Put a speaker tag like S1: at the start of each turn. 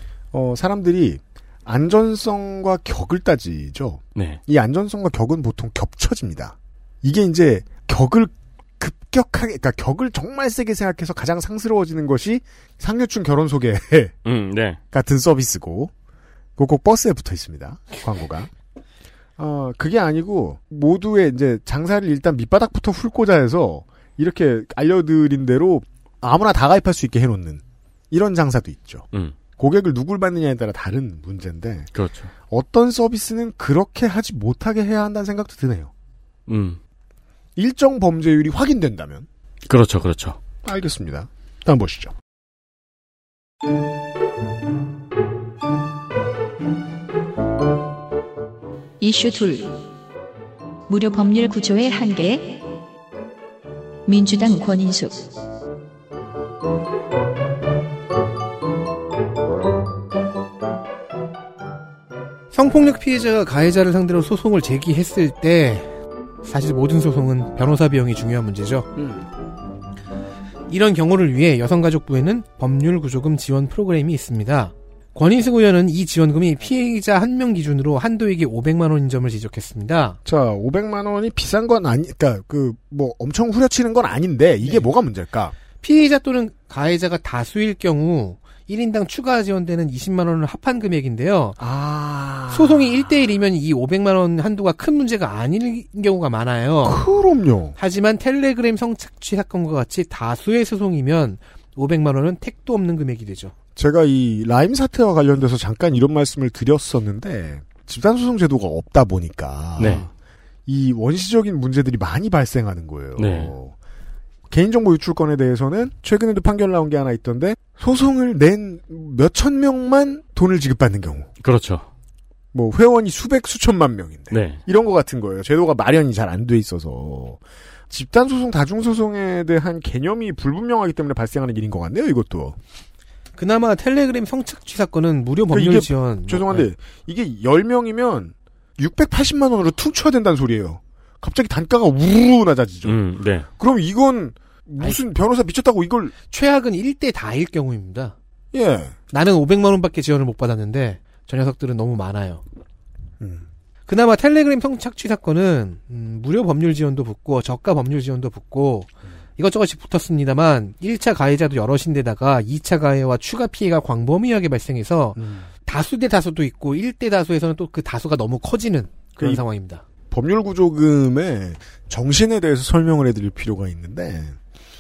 S1: 어, 사람들이 안전성과 격을 따지죠.
S2: 네.
S1: 이 안전성과 격은 보통 겹쳐집니다. 이게 이제 격을 급격하게, 그러니까 격을 정말 세게 생각해서 가장 상스러워지는 것이 상류층 결혼 소개
S2: 음, 네.
S1: 같은 서비스고, 그거 꼭 버스에 붙어 있습니다. 광고가. 어, 그게 아니고, 모두의 이제 장사를 일단 밑바닥부터 훑고자 해서, 이렇게 알려드린 대로 아무나 다 가입할 수 있게 해놓는, 이런 장사도 있죠.
S2: 음.
S1: 고객을 누굴 받느냐에 따라 다른 문제인데,
S2: 그렇죠.
S1: 어떤 서비스는 그렇게 하지 못하게 해야 한다는 생각도 드네요.
S2: 음.
S1: 일정 범죄율이 확인된다면.
S2: 그렇죠. 그렇죠.
S1: 알겠습니다. 다음 보시죠.
S3: 이슈 둘 무료 법률 구조의 한계 민주당 권인숙
S4: 성폭력 피해자가 가해자를 상대로 소송을 제기했을 때 사실 모든 소송은 변호사 비용이 중요한 문제죠. 이런 경우를 위해 여성가족부에는 법률구조금 지원 프로그램이 있습니다. 권인숙 의원은 이 지원금이 피해자 한 명 기준으로 한도액이 500만 원인 점을 지적했습니다.
S1: 자, 500만 원이 비싼 건 아니, 그니까, 그, 뭐, 엄청 후려치는 건 아닌데, 이게
S4: 네.
S1: 뭐가 문제일까?
S4: 피해자 또는 가해자가 다수일 경우 1인당 추가 지원되는 20만 원을 합한 금액인데요.
S1: 아.
S4: 소송이 1대1이면 이 500만 원 한도가 큰 문제가 아닌 경우가 많아요.
S1: 그럼요.
S4: 하지만 텔레그램 성착취 사건과 같이 다수의 소송이면 500만 원은 택도 없는 금액이 되죠.
S1: 제가 이 라임 사태와 관련돼서 잠깐 이런 말씀을 드렸었는데, 집단소송 제도가 없다 보니까,
S2: 네.
S1: 이 원시적인 문제들이 많이 발생하는 거예요.
S2: 네.
S1: 개인정보 유출권에 대해서는 최근에도 판결 나온 게 하나 있던데, 소송을 낸 몇천 명만 돈을 지급받는 경우,
S2: 그렇죠.
S1: 뭐, 회원이 수백, 수천만 명인데,
S2: 네.
S1: 이런 거 같은 거예요. 제도가 마련이 잘 안 돼 있어서 집단 소송, 다중 소송에 대한 개념이 불분명하기 때문에 발생하는 일인 것 같네요. 이것도
S4: 그나마 텔레그램 성착취 사건은 무료 법률
S1: 이게
S4: 지원.
S1: 죄송한데
S4: 네.
S1: 이게 10명이면 680만 원으로 툭 쳐야 된다는 소리예요. 갑자기 단가가 우르르 낮아지죠.
S2: 음, 네.
S1: 그럼 이건 무슨 변호사 미쳤다고 이걸
S4: 최악은 1대 다일 경우입니다.
S1: 예.
S4: 나는 500만 원밖에 지원을 못 받았는데 저 녀석들은 너무 많아요.
S1: 음.
S4: 그나마 텔레그램 성착취 사건은 음, 무료 법률 지원도 붙고 저가 법률 지원도 붙고 이것저것이 붙었습니다만 1차 가해자도 여럿인데다가 2차 가해와 추가 피해가 광범위하게 발생해서 다수 대 다수도 있고 1대 다수에서는 또 그 다수가 너무 커지는 그런
S1: 그 이-
S4: 상황입니다.
S1: 법률 구조금의 정신에 대해서 설명을 해드릴 필요가 있는데